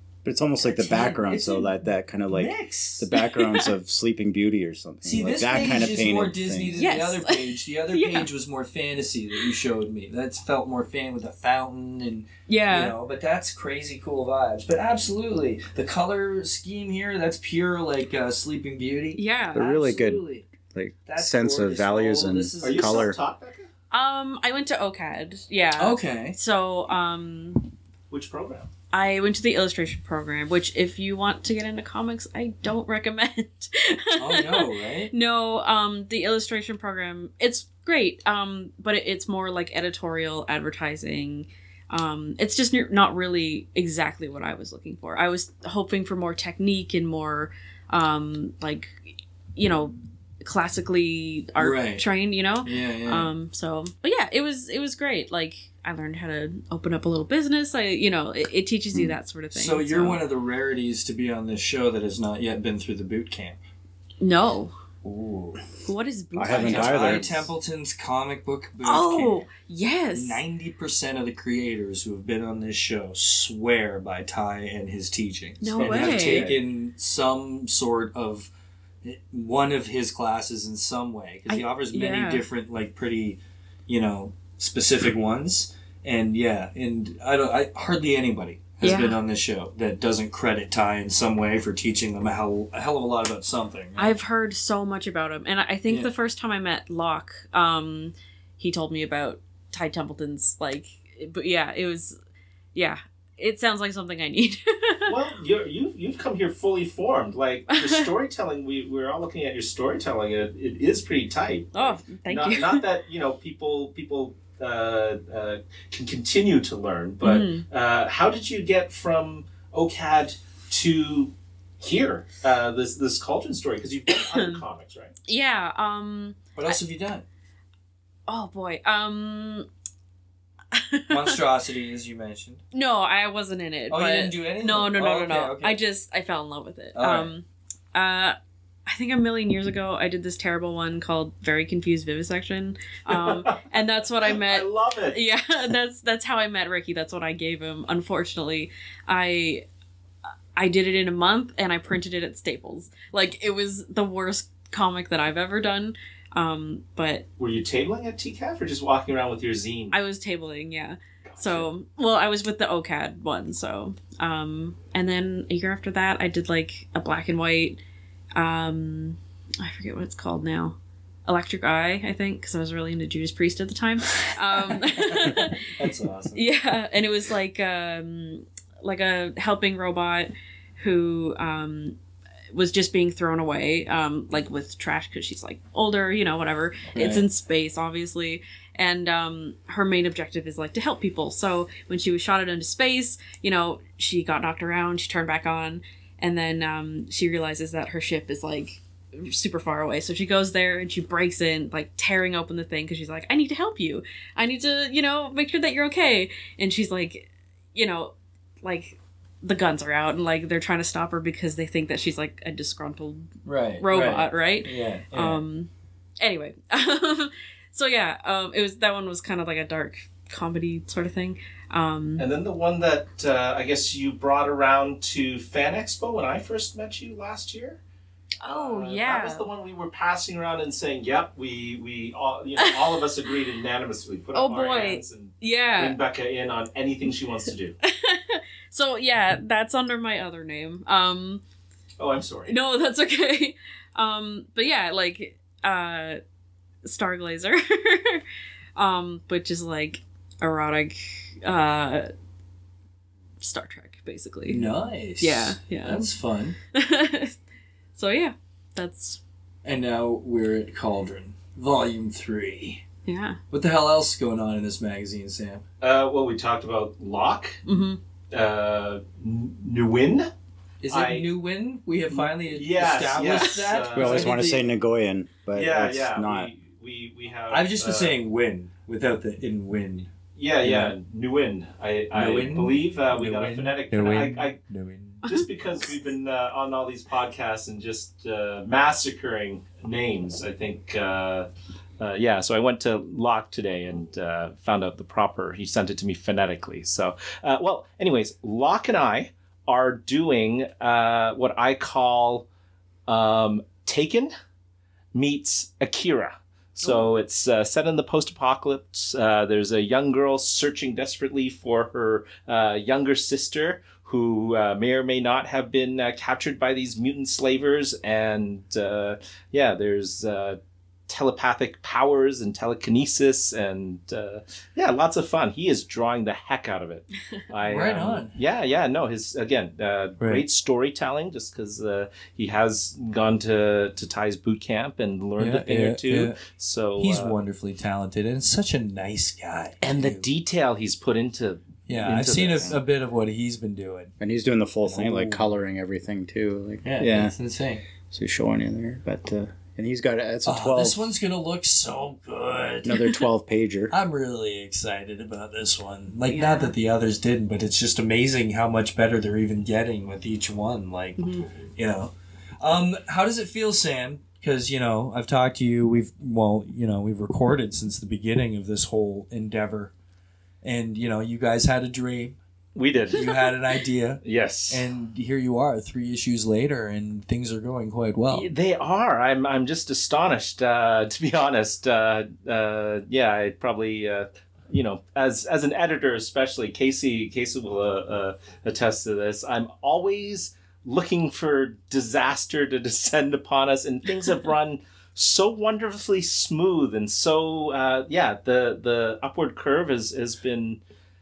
But it's almost like the It's in- background, it's so in that that kind of like mix. the backgrounds of Sleeping Beauty or something. See, like this that page kind of is painted more Disney than thing. Yes. the other page. The other Yeah. page was more fantasy that you showed me. That's felt more fan with the fountain and you yeah. know. But that's crazy cool vibes. But absolutely, the color scheme here that's pure like uh, Sleeping Beauty. Yeah. The really good Absolutely. like That's sense of gorgeous. values Oh, and this is- Are you color. self-taught, Becca? Um. I went to OCAD. Yeah. Okay. So um. Which program? I went to the illustration program, which if you want to get into comics, I don't recommend. Oh no, right? No, um the illustration program, it's great. Um but it, it's more like editorial advertising. Um it's just n- not really exactly what I was looking for. I was hoping for more technique and more um like you know, classically art Right. trained, you know? Yeah, yeah. Um so but yeah, it was it was great. Like I learned how to open up a little business. I you know, it, it teaches you that sort of thing. Hmm. So you're one of the rarities to be on this show that has not yet been through the boot camp. No. Ooh, What is boot I haven't camp? either. Ty Templeton's comic book boot Oh, camp. yes. Ninety percent of the creators who have been on this show swear by Ty and his teachings, No and have way. taken some sort of one of his classes in some way because he I- offers many yeah. different, like pretty, you know, specific ones. And yeah, and I don't, I hardly anybody has Yeah. been on this show that doesn't credit Ty in some way for teaching them a hell, a hell of a lot about something. I've heard so much about him, and I I think Yeah. the first time I met Locke, um, he told me about Ty Templeton's like, but yeah, it was, yeah, it sounds like something I need. Well, you're, you you've come here fully formed. Like your storytelling, we we're all looking at your storytelling. and It, it is pretty tight. oh, thank not, you. not that you know people people uh, uh, can continue to learn, but Mhm. uh, how did you get from OCAD to here? Uh, this this Cauldron story because you've done other comics, right? yeah. Um. what else have you done? Oh boy. Um. Monstrosity, as you mentioned. no, I wasn't in it. Oh, but you didn't do anything. No, no, no, Oh, no, no. okay, okay. I just I fell in love with it. All right. um, uh, I think a million years ago I did this terrible one called "Very Confused Vivisection," um, and that's what I met. I love it. yeah, that's that's how I met Ricky. That's what I gave him. Unfortunately, I I did it in a month and I printed it at Staples. Like it was the worst comic that I've ever done. Um, but Were you tabling at TCAF or just walking around with your zine? I was tabling, yeah. So, well, I was with the OCAD one, so um and then a year after that I did like a black and white um I forget what it's called now. Electric Eye, I think, because I was really into Judas Priest at the time. Um, That's awesome. Yeah, and it was like um like a helping robot who um was just being thrown away um like with trash cuz she's like older, you know, whatever. It's Right. in space obviously. And um her main objective is like to help people. So when she was shot out into space, you know, she got knocked around, she turned back on, and then um she realizes that her ship is like super far away. So she goes there and she breaks in, like tearing open the thing because she's like, I need to help you. I need to, you know, make sure that you're okay. And she's like, you know, like the guns are out and like they're trying to stop her because they think that she's like a disgruntled Right. robot, right? Yeah. yeah. Um anyway. so yeah, um it was that one was kind of like a dark comedy sort of thing. Um And then the one that uh, I guess you brought around to Fan Expo when I first met you last year. oh Uh, yeah. that was the one we were passing around and saying, "Yep, we we all you know all of us agreed unanimously put Oh, up our boy. hands and yeah. bring Becca in on anything she wants to do." So yeah, that's under my other name. Um Oh, I'm sorry. no, that's okay. Um but yeah, like uh Starglazer. um which is like erotic uh Star Trek basically. nice. Yeah, yeah. That's fun. so yeah, that's And now we're at Cauldron, Volume Three. yeah. What the hell else is going on in this magazine, Sam? Uh, well, we talked about Locke, Mm-hmm. uh, N- Nguyen. Is it I- New Win? We have finally Yes, yes, established that. uh, We always I want to think say the- Nagoyan, but yeah, it's yeah. not. We, we we have. I've just been uh, saying win without the in win. Yeah, yeah. Nguyen. I I Nguyen? believe uh, we got a Nguyen? phonetic. Nguyen? I, I Doing. just because we've been uh, on all these podcasts and just uh, massacring names, I think. Uh, uh, yeah, so I went to Locke today and uh, found out the proper. He sent it to me phonetically. So, uh, well, anyways, Locke and I are doing uh, what I call um, Taken meets Akira. So it's uh, set in the post-apocalypse. Uh, there's a young girl searching desperately for her uh, younger sister, who uh, may or may not have been uh, captured by these mutant slavers. And uh, yeah, there's uh, telepathic powers and telekinesis, and uh, yeah, lots of fun. He is drawing the heck out of it. I, Right um, on. Yeah, yeah. No, his again uh, great storytelling. Just because uh, he has gone to to Ty's boot camp and learned a thing or two. So He's uh, wonderfully talented and such a nice guy. And the too. detail he's put into yeah, into I've seen a, this. a bit of what he's been doing. And he's doing the full thing, Ooh. like coloring everything too. Like, Yeah, yeah, that's insane. So he's showing you there, but uh, and he's got a, that's a Oh, twelve, this one's gonna look so good. another twelve pager. I'm really excited about this one. Like, Yeah. not that the others didn't, but it's just amazing how much better they're even getting with each one. Like, you know, um, how does it feel, Sam? Because you know, I've talked to you. We've well, you know, we've recorded since the beginning of this whole endeavor, and you know, you guys had a dream, we did. you had an idea, Yes. and here you are, three issues later, and things are going quite well. They are. I'm. I'm just astonished. Uh, to be honest. Uh, uh, yeah. I probably. Uh, you know, as as an editor, especially Casey. Casey will uh, uh, attest to this. I'm always looking for disaster to descend upon us, and things have run so wonderfully smooth and so. Uh, yeah. The the upward curve has has been